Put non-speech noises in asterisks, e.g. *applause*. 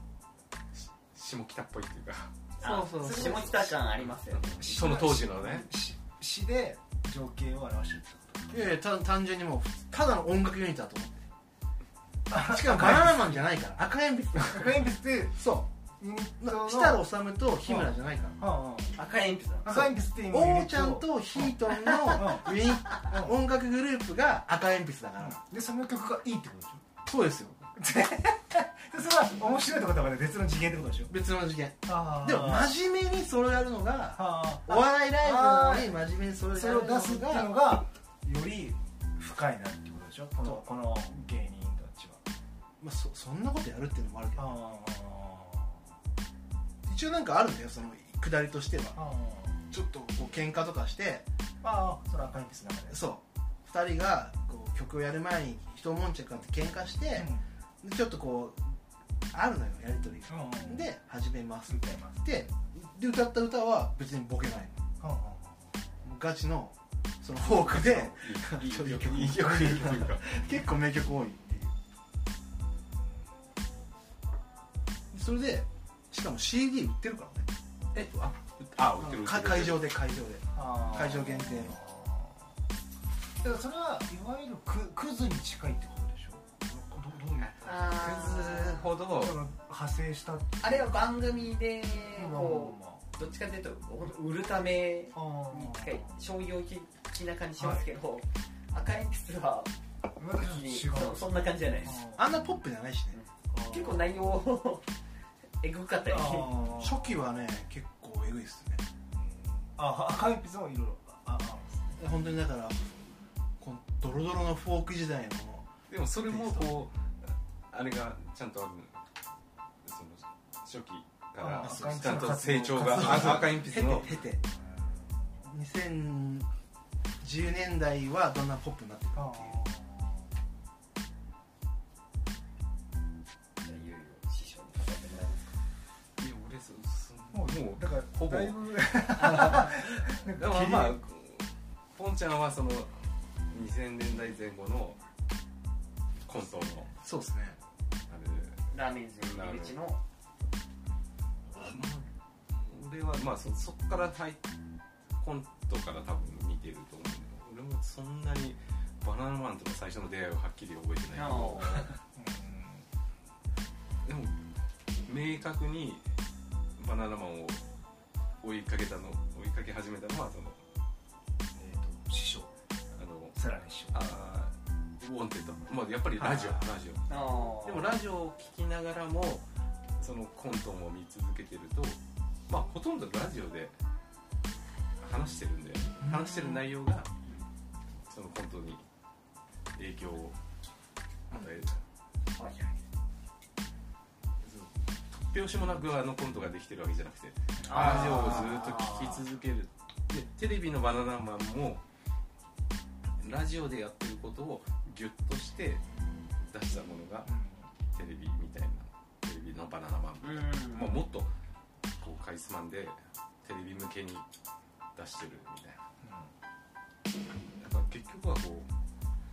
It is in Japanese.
し下北っぽいっていうかあそうそうそう下北感ありますよねその当時のねし詩で情景を表してるってこいやいやた単純にもうただの音楽ユニットだと思ってしかも赤バ鉛筆ナナマンじゃないから赤鉛筆と赤鉛筆ってそユニッうトの設楽治と日村じゃないからうんうん赤鉛筆なの赤鉛筆って今ユニッ王トちゃんとヒートンのうユニ音楽グループが赤鉛筆だからうんでその曲がいいってことでしそうですよょ *laughs* でそれは面白いってことは別の次元ってことでしょ別の事件あでも真面目にそれをやるのがあお笑いライブなのに真面目にそれをそやれるを出すっていうののががより深いなってことでしょこのこの芸人たちはまあそそんなことやるっていうのもあるけどあ一応なんかあるんだよその下りとしてはああちょっとこう喧嘩とかしてああその赤鉛筆の中でそう2人がこう曲をやる前に一悶着あって喧嘩して、でちょっとこうあるのよやり取りが、うんで始めます歌いますでで歌った歌は別にボケないのうんうんうんもうガチのそのフォークでいいいいそう曲いいうい曲曲いい曲結構名曲多いっていうそれでしかも CD 売ってるからねえああ売ってる売ってかる会場で会場でああ会場限定のだからそれはいわゆるククズに近いってことでしょどどういうクズほどその派生したってあれは番組でいうのはこうどっちかというとほんと売るためまあまあああに近い商業的な感じしますけど、赤鉛筆は私違うそそんな感じじゃないですああんなポップじゃないしねあ結構内容を *laughs* えぐかったりあ初期はね結構エグいっすねあ赤鉛筆もいろいろああ本当にだからこのドロドロのフォーク時代のでもそれもこうあれがちゃんとあるその初期あかそうらちゃんと成長があ赤鉛筆の経て2010年代はどんなポップになってるかあっていうじゃあいよいよ師匠に語ってもらいますかいや俺そそももううだからほぼだいぶなんでかも切りまあポンちゃんはその2000年代前後のコントのそうですねあれラーメンズの入り口の俺はまあそそっから入っコントから多分見てると思うんだけど俺もそんなにバナナマンとの最初の出会いをはっきり覚えてないけどのでも明確にバナナマンを追いかけたの追いかけ始めたのはそのえーと師匠あのさらに師匠あーウォンテッド、まあ、やっぱりラジオあーラジあのオでもラジオを聞きながらもそのコントも見続けてるとまあほとんどラジオで話してるんでうん話してる内容がそのコントに影響を与えるはいそう突拍子もなくあのコントができてるわけじゃなくてあーラジオをずっと聞き続けるでテレビの「バナナマン」もラジオでやってることをギュッとして出したものがテレビみたいなテレビの「バナナマン」みたいなうんまあもっとこうかいつまんでテレビ向けに出してるみたいなだから結局はこう